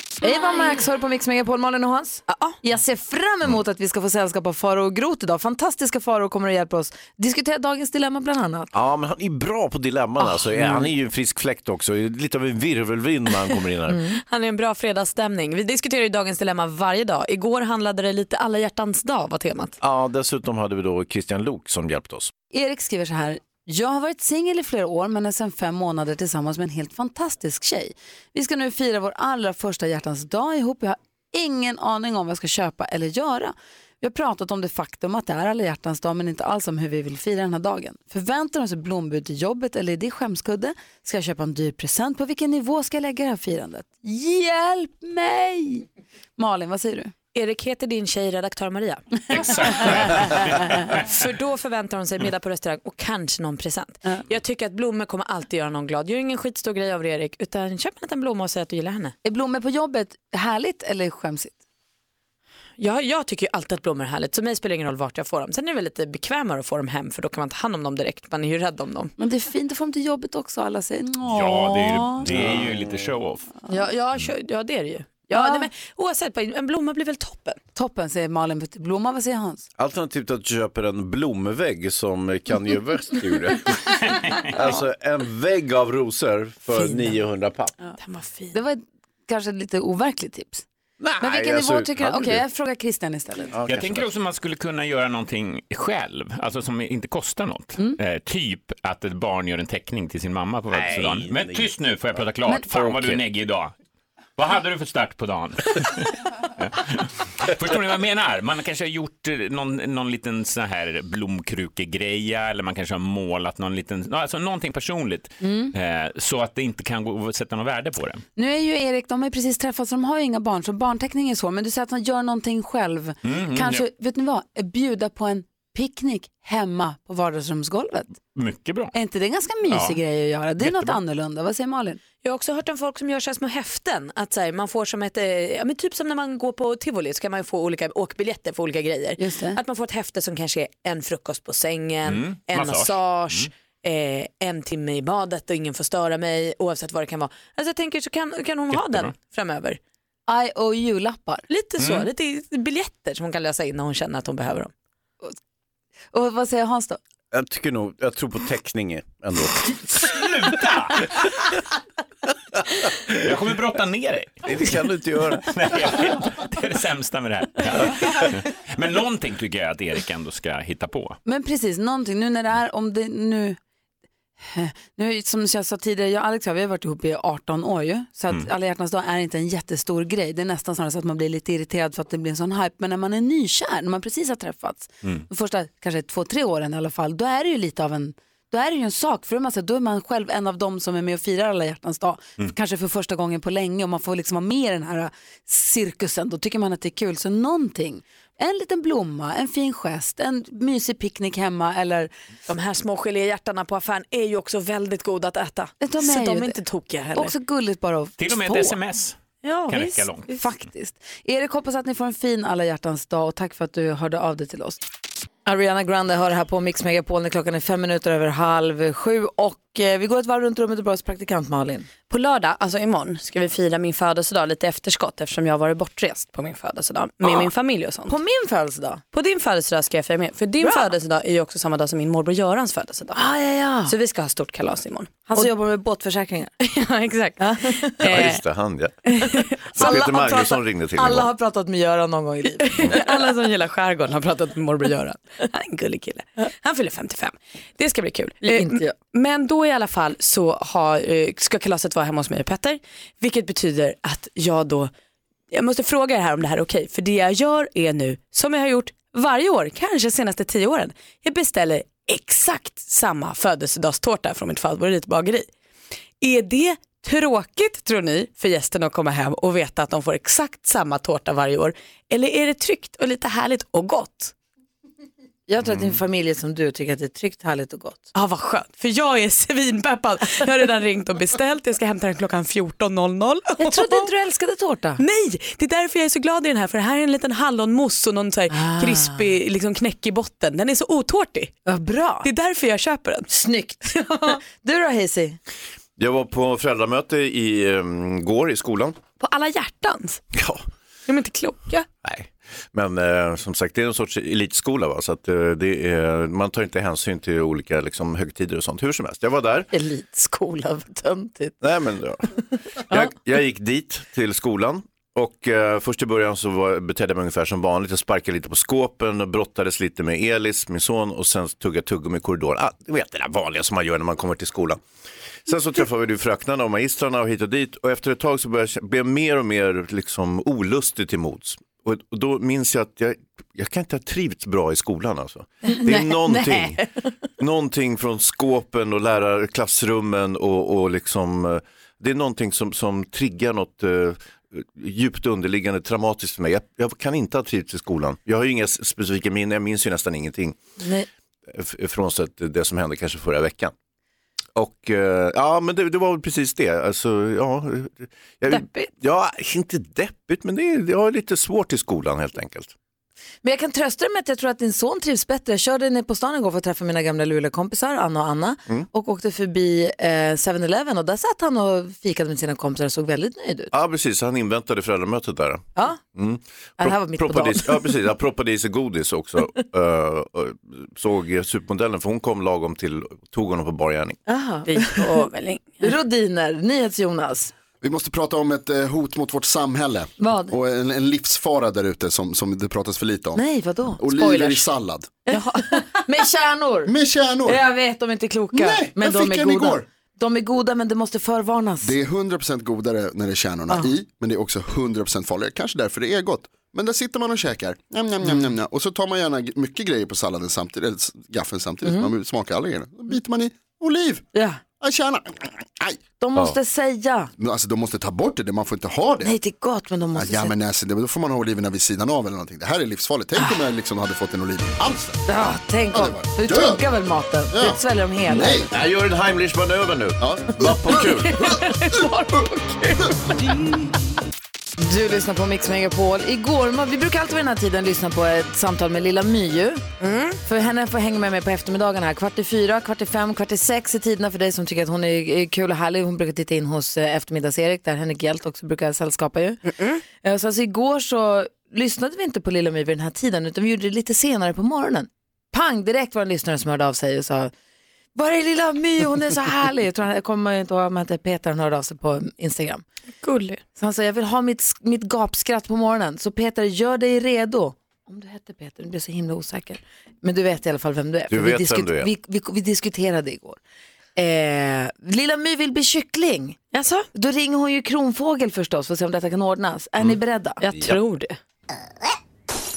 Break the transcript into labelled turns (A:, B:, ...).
A: Eva Max hör på Mix Megapol, Malin och Hans. Jag ser fram emot att vi ska få sällskap av Faro och Groth idag. Fantastiska Faro kommer att hjälpa oss diskutera dagens dilemma bland annat.
B: ja, men han är bra på dilemman alltså. Han är ju en frisk fläkt också. Lite av en virvelvind när han kommer in här.
C: Han är en bra fredagsstämning. Vi diskuterar ju dagens dilemma varje dag. Igår handlade det lite alla hjärtans dag var temat.
B: Ja, dessutom hade vi då Christian Lok som hjälpte oss.
D: Erik skriver så här. Jag har varit singel i flera år men är sedan fem månader tillsammans med en helt fantastisk tjej. Vi ska nu fira vår allra första hjärtans dag ihop. Jag har ingen aning om vad jag ska köpa eller göra. Vi har pratat om det faktum att det är alla hjärtans dag men inte alls om hur vi vill fira den här dagen. Förväntar de sig blombud till jobbet eller är det skämskudde? Ska jag köpa en dyr present? På vilken nivå ska jag lägga det här firandet? Hjälp mig! Malin, vad säger du?
C: Erik, heter din tjej redaktör Maria? Exakt. För då förväntar hon sig middag på restaurang och kanske någon present. Jag tycker att blommor kommer alltid göra någon glad. Gör ingen skitstor grej av det Erik, utan köp en liten blomma och säg att du gillar henne.
D: Är blommor på jobbet härligt eller skämsigt?
C: Jag, jag tycker ju alltid att blommor är härligt, så mig spelar det ingen roll vart jag får dem. Sen är det väl lite bekvämare att få dem hem för då kan man ta hand om dem direkt. Man är ju rädd om dem.
D: Men det är fint att få dem till jobbet också. Alla säger "Åh."
E: Ja, det är, ju, det är ju lite show-off.
C: Ja, ja, kö- ja det är det ju. Ja, Nej, men, oavsett, en blomma blir väl toppen.
D: Toppen säger Malin Blomma, vad säger Hans?
B: Alternativt att du köper en blomvägg som Kanye West gjorde. alltså en vägg av rosor för 900 papp.
C: Den var fin.
D: Det var ett, kanske ett lite overkligt tips. Men vilken
E: alltså,
B: alltså,
D: nivå tycker du? Okej, jag frågar Christian istället.
E: Jag tänker också att man skulle kunna göra någonting själv, alltså som inte kostar något. Eh, typ att ett barn gör en teckning till sin mamma på födelsedagen. Men tyst nu, får jag prata klart. Fan vad du är neggig idag. Vad hade du för start på dagen? Förstår ni vad jag menar? Man kanske har gjort eh, någon, någon liten sån här blomkrukegreja eller man kanske har målat någon liten, alltså någonting personligt eh, så att det inte kan gå att sätta något värde på det.
D: Nu är ju Erik, de har ju precis träffats, de har ju inga barn, så barnteckning är så. Men du säger att han gör någonting själv.
E: Mm,
D: kanske, vet ni vad, bjuda på en picknick hemma på vardagsrumsgolvet.
E: Mycket bra.
D: Är inte det en ganska mysig
E: Ja.
D: grej att göra? Det är något annorlunda. Vad säger Malin?
C: Jag har också hört om folk som gör så här små häften. Att så här, man får som ett, eh, ja, men typ som när man går på tivoli så kan man ju få olika åkbiljetter för olika grejer.
D: Just det.
C: Att man får ett häfte som kanske är en frukost på sängen,
E: Mm,
C: en massage,
E: massage. Mm.
C: eh, en timme i badet och ingen får störa mig oavsett vad det kan vara. Alltså jag tänker så kan, kan hon ha
E: Jättebra. Mm.
C: den framöver.
D: IOU-lappar.
C: Lite så, lite biljetter som hon kan lösa in när hon känner att hon behöver dem.
D: Och vad säger Hans då?
B: Jag tycker nog, jag tror på teckning ändå.
E: Jag kommer brotta ner dig.
B: Det kan du inte göra.
E: Nej, jag vet. Det är det sämsta med det här. Ja. Men någonting tycker jag att Erik ändå ska hitta på.
D: Men precis, någonting. Nu när det är, om det nu... Nu, som jag sa tidigare, jag och Alex har, vi har varit ihop i 18 år ju. Så att alla hjärtans dag är inte en jättestor grej. Det är nästan snarare så att man blir lite irriterad för att det blir en sån hype. Men när man är nykär, när man precis har träffats, de första kanske två, tre åren i alla fall, då är det ju lite av en då är det ju en sak, för då är man, så här, då är man själv en av dem som är med och firar alla hjärtans dag. Kanske för första gången på länge och man får liksom vara med i den här cirkusen. Då tycker man att det är kul. Så någonting, en liten blomma, en fin gest, en mysig picknick hemma eller
C: De här små geléhjärtarna på affären är ju också väldigt goda att äta.
D: De är
C: så
D: ju
C: de är
D: det.
C: inte tokiga heller.
D: också gulligt bara att
E: Till och med
D: få.
E: ett sms
C: ja,
E: kan
C: visst.
E: räcka långt.
D: Faktiskt. Erik, hoppas att ni får en fin alla hjärtans dag och tack för att du hörde av dig till oss.
A: Ariana Grande hör här på Mix Megapol när klockan är fem minuter över halv sju och och eh, vi går ett varv runt rummet och börjar hos praktikant Malin.
C: På lördag, alltså imorgon, ska vi fira min födelsedag lite efterskott eftersom jag har varit bortrest på min födelsedag med
A: Ah.
C: min familj och sånt.
A: På min födelsedag?
C: På din födelsedag ska jag fira med, för din födelsedag är ju också samma dag som min morbror Görans födelsedag.
A: Ah, ja, ja.
C: Så vi ska ha stort kalas imorgon.
A: Han som jobbar med båtförsäkringar.
C: ja, exakt.
B: Ja,
C: Eh,
B: just det, han ja. Som Peter
A: har
B: Magnusson
A: pratat-
B: ringde till
A: alla
B: igår.
A: har pratat med Göran någon gång i livet.
C: Alla som gillar skärgården har pratat med morbror Göran. Han är en gullig kille. Han fyller 55. Det ska bli kul. Eh,
A: inte jag.
C: Men då i alla fall så har, eh, ska kalaset vara hemma hos mig och Petter. Vilket betyder att jag då, jag måste fråga er här om det här är okej. För det jag gör är nu, som jag har gjort varje år, kanske senaste tio åren. Jag beställer exakt samma födelsedagstårta från mitt favoritbageri. Är det tråkigt tror ni för gästerna att komma hem och veta att de får exakt samma tårta varje år? Eller är det tryggt och lite härligt och gott?
A: Jag tror att din familj är som du tycker att det är tryggt, härligt och gott.
C: Ja, ah, vad skönt, för jag är svinpeppad. Jag har redan ringt och beställt, jag ska hämta den klockan 14.00.
A: Jag trodde inte du älskade tårta.
C: Nej, det är därför jag är så glad i den här, för det här är en liten hallonmousse och någon så
A: Ah.
C: här krispig liksom knäck i botten. Den är så otårtig.
A: Vad bra.
C: Det är därför jag köper den.
A: Snyggt. du då Hazy?
B: Jag var på föräldramöte i, um, går i skolan.
C: På alla hjärtans.
B: Ja,
C: De är inte kloka.
B: nej. Men eh, som sagt, det är en sorts elitskola, va? så att, eh, det är, man tar inte hänsyn till olika liksom, högtider och sånt. Hur som helst, jag var där.
A: Elitskola, vad töntigt.
B: Nej, men, ja. jag, jag gick dit till skolan och eh, först i början så var, betedde jag mig ungefär som vanligt. Jag sparkade lite på skåpen och brottades lite med Elis, min son, och sen tuggade jag tuggummi i korridoren. Ah, du vet det där vanliga som man gör när man kommer till skolan. Sen så träffade vi fröknarna och magistrarna och hit och dit och efter ett tag så började jag, kä- blev jag mer och mer liksom olustig till mods. Och, och då minns jag att jag, jag kan inte ha trivts bra i skolan alltså. Det är någonting, någonting från skåpen och lärar, klassrummen och, och liksom, eh, det är någonting som, som triggar något eh, djupt underliggande traumatiskt för mig. Jag, jag kan inte ha trivts i skolan. Jag har ju inga s- specifika minnen, jag minns ju nästan ingenting.
A: Nej.
B: F- Frånsett det som hände kanske förra veckan. Och eh, ja, men det, det var väl precis det. Alltså, ja, jag,
A: Deppigt.
B: Ja, inte deppigt, men det är, jag har lite svårt i skolan helt enkelt.
A: Men jag kan trösta dig med att jag tror att din son trivs bättre. Jag körde ner på stan igår för att träffa mina gamla Luleåkompisar, Anna och Anna, och åkte förbi eh, 7-Eleven och där satt han och fikade med sina kompisar och såg väldigt nöjd ut.
B: Ja, precis, han inväntade föräldramötet där.
A: Ja,
B: Mm.
A: Ja, det
B: Pro-
A: här var mitt på
B: proppade
A: dagen.
B: i- Ja, precis. Jag proppade i sig godis också. Eh, och såg supermodellen, för hon kom lagom till, tog honom på bar gärning.
A: Aha.
C: Det går väl ingen.
A: Rodiner, NyhetsJonas.
F: Vi måste prata om ett eh, hot mot vårt samhälle.
A: Vad?
F: Och en, en livsfara där ute som, som det pratas för lite om.
A: Nej, vadå?
F: Oliver i
A: Spoilers.
F: sallad.
A: Med kärnor.
F: Med kärnor.
A: Jag vet, de är inte kloka.
F: Nej,
A: men
F: jag
A: de
F: fick
A: är
F: en
A: goda.
F: igår.
A: De är goda men det måste förvarnas.
F: Det är 100% godare när det är kärnorna i, men det är också 100% farligare. Kanske därför det är gott. Men där sitter man och käkar, njam, njam,
A: Mm.
F: njam, njam, njam. och så tar man gärna g- mycket grejer på salladen samtidigt, eller s- gaffeln samtidigt, man smakar alla grejerna. Då biter man i, oliv,
A: Mm. Ja.
F: ah, kärna, aj.
A: De måste säga.
F: Men alltså de måste ta bort det, det- man får inte ha det.
A: Nej, det är gott men de
F: Ah,
A: måste
F: Ja
A: säga.
F: men alltså, det- då får man ha oliverna vid sidan av eller någonting. Det här är livsfarligt. Tänk om jag liksom hade fått en oliv i halsen.
A: Ja, tänk
F: Ja,
A: om.
F: det var-
A: Du
F: Ja.
A: tuggar väl maten?
F: Ja.
A: Du sväljer dem hela.
F: Nej!
B: Jag gör en Heimlich-manöver nu.
F: Ja.
B: Bara på kul.
A: Du lyssnar på Mix Megapol. Igår, man- vi brukar alltid vid den här tiden lyssna på ett samtal med lilla My. ju. För henne får hänga med mig på eftermiddagen här. Kvart i fyra, kvart i fem, kvart i sex är tiderna för dig som tycker att hon är är kul och härlig. Hon brukar titta in hos eh, eftermiddags-Erik där Henrik Hjelt också brukar sällskapa ju. Eh, Så alltså igår så lyssnade vi inte på lilla My vid den här tiden utan vi gjorde det lite senare på morgonen. Pang, direkt var det en lyssnare som hörde av sig och sa var är lilla My? Hon är så härlig. Jag, tror, han- jag kommer inte ihåg om han hette Peter, han hörde av sig på Instagram.
C: Gullig.
A: Så han sa, jag vill ha mitt, sk- mitt gapskratt på morgonen. Så Peter, gör dig redo. Om du hette Peter, nu blir jag så himla osäker. Men du vet i alla fall vem du är.
B: Du
A: för
B: vet
A: vi
B: vem du är.
A: Vi, vi, vi diskuterade igår. Eh, Lilla My vill bli kyckling.
C: Alltså,
A: Då ringer hon ju Kronfågel förstås för att se om detta kan ordnas. Är
B: Mm.
A: ni beredda?
C: jag tror det.